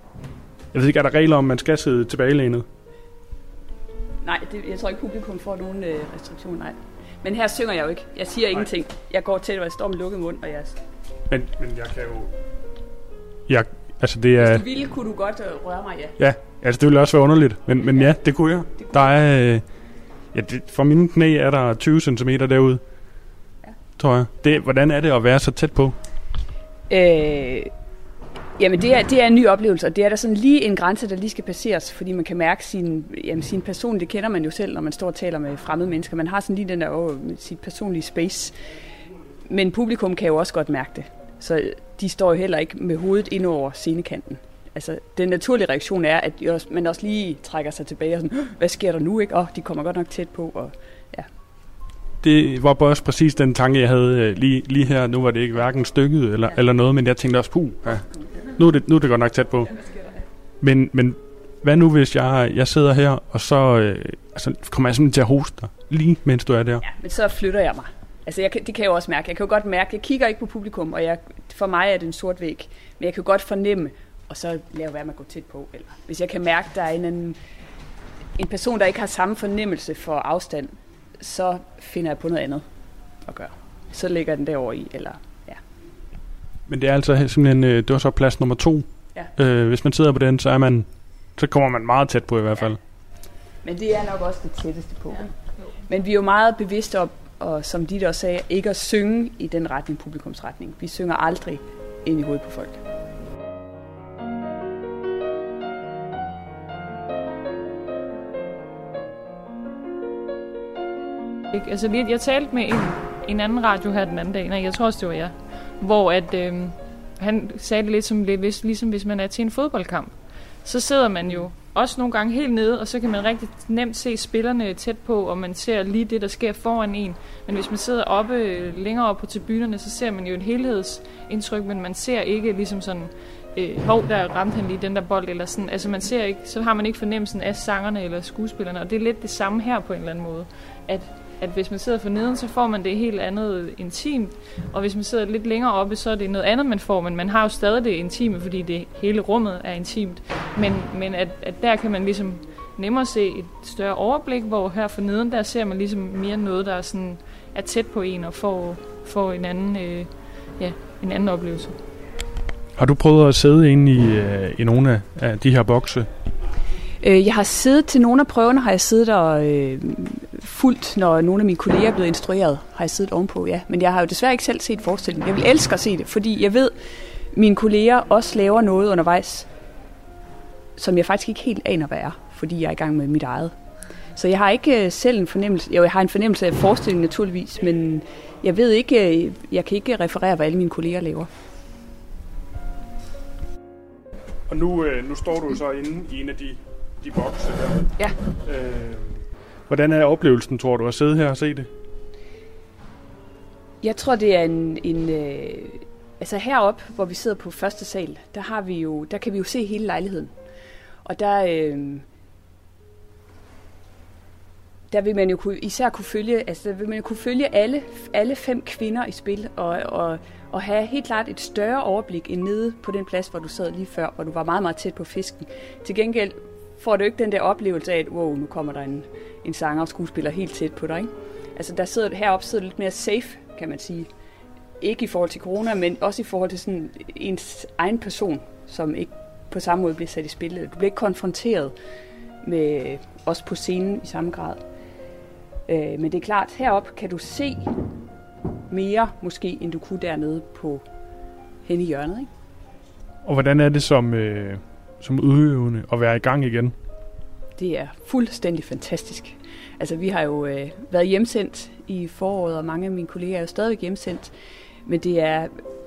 Jeg ved ikke, er der regler om, man skal sidde tilbagelænet? Nej, det, jeg tror ikke, publikum får nogen øh, restriktioner, nej. Men her synger jeg jo ikke. Jeg siger nej. ingenting. Jeg går til, og jeg står med lukket mund, og jeg men, men jeg kan jo... Jeg, altså det er... Hvis du ville, kunne du godt øh, røre mig, ja. Ja, altså det ville også være underligt. Men, men ja, det kunne jeg. Det kunne der er... Øh, ja, det, for mine knæ er der 20 cm derude. Ja. Tror jeg. Det, hvordan er det at være så tæt på? Øh, Jamen det er, det er en ny oplevelse, og det er der sådan lige en grænse, der lige skal passeres, fordi man kan mærke sin, jamen sin person, det kender man jo selv, når man står og taler med fremmede mennesker. Man har sådan lige den der, åh, sit personlige space. Men publikum kan jo også godt mærke det. Så de står jo heller ikke med hovedet ind over scenekanten. Altså, den naturlige reaktion er, at man også lige trækker sig tilbage og sådan, hvad sker der nu, ikke? Åh, oh, de kommer godt nok tæt på, og ja. Det var også præcis den tanke, jeg havde øh, lige, lige her. Nu var det ikke hverken stykket eller, ja. eller noget, men jeg tænkte også, puh, ja. nu, er det, nu er det godt nok tæt på. Men, men hvad nu, hvis jeg, jeg sidder her, og så øh, altså, kommer jeg simpelthen til at hoste dig, lige mens du er der? Ja, men så flytter jeg mig. Altså, jeg, det kan jeg jo også mærke. Jeg kan jo godt mærke, jeg kigger ikke på publikum, og jeg, for mig er det en sort væg. Men jeg kan godt fornemme, og så lave være med at gå tæt på. Eller hvis jeg kan mærke, der er en, en, en person, der ikke har samme fornemmelse for afstand, så finder jeg på noget andet at gøre. Så lægger jeg den derovre i, eller ja. Men det er altså simpelthen, øh, det var så plads nummer to. Ja. Øh, hvis man sidder på den, så er man, så kommer man meget tæt på i hvert fald. Ja. Men det er nok også det tætteste på. Ja. Men vi er jo meget bevidste om, og som de også sagde, ikke at synge i den retning, publikumsretning. Vi synger aldrig ind i hovedet på folk. Ikke? Altså, jeg, jeg talte med en, en anden radio her den anden dag, nej, jeg tror også, det var jeg, hvor at, øh, han sagde det lidt som, lidt, ligesom hvis man er til en fodboldkamp. Så sidder man jo også nogle gange helt nede, og så kan man rigtig nemt se spillerne tæt på, og man ser lige det, der sker foran en. Men hvis man sidder oppe øh, længere oppe på tribunerne, så ser man jo et helhedsindtryk, men man ser ikke ligesom sådan, øh, hov, der ramte han lige den der bold, eller sådan. Altså man ser ikke, så har man ikke fornemmelsen af sangerne eller skuespillerne, og det er lidt det samme her på en eller anden måde. At at hvis man sidder for neden, så får man det helt andet intimt, og hvis man sidder lidt længere oppe, så er det noget andet, man får, men man har jo stadig det intime, fordi det hele rummet er intimt. Men, men at, at der kan man ligesom nemmere se et større overblik, hvor her for neden, der ser man ligesom mere noget, der er, sådan, er tæt på en og får, får en anden, øh, ja, en anden oplevelse. Har du prøvet at sidde inde i, øh, i nogle af de her bokse? Øh, jeg har siddet til nogle af prøverne, har jeg siddet og øh, fuldt, når nogle af mine kolleger er blevet instrueret, har jeg siddet ovenpå, ja. Men jeg har jo desværre ikke selv set forestillingen. Jeg vil elske at se det, fordi jeg ved, mine kolleger også laver noget undervejs, som jeg faktisk ikke helt aner, hvad er, fordi jeg er i gang med mit eget. Så jeg har ikke øh, selv en fornemmelse, jo, jeg har en fornemmelse af forestillingen naturligvis, men jeg ved ikke, øh, jeg kan ikke referere, hvad alle mine kolleger laver. Og nu, øh, nu står du så inde i en af de, de bokse her. Ja. Øh, hvordan er oplevelsen, tror du, at sidde her og se det? Jeg tror, det er en... en øh, altså heroppe, hvor vi sidder på første sal, der, har vi jo, der kan vi jo se hele lejligheden. Og der, øh, der vil man jo kunne, især kunne følge, altså der vil man jo kunne følge alle, alle fem kvinder i spil, og, og, og have helt klart et større overblik end nede på den plads, hvor du sad lige før, hvor du var meget, meget tæt på fisken. Til gengæld får du ikke den der oplevelse af, at wow, nu kommer der en, en sanger og skuespiller helt tæt på dig. Ikke? Altså der sidder, heroppe sidder lidt mere safe, kan man sige. Ikke i forhold til corona, men også i forhold til sådan ens egen person, som ikke på samme måde bliver sat i spil. Du bliver ikke konfronteret med os på scenen i samme grad. Øh, men det er klart, herop kan du se mere måske, end du kunne dernede på hen i hjørnet. Ikke? Og hvordan er det som, øh, som udøvende at være i gang igen? Det er fuldstændig fantastisk. Altså, vi har jo øh, været hjemsendt i foråret, og mange af mine kolleger er jo stadigvæk hjemsendt. Men det er,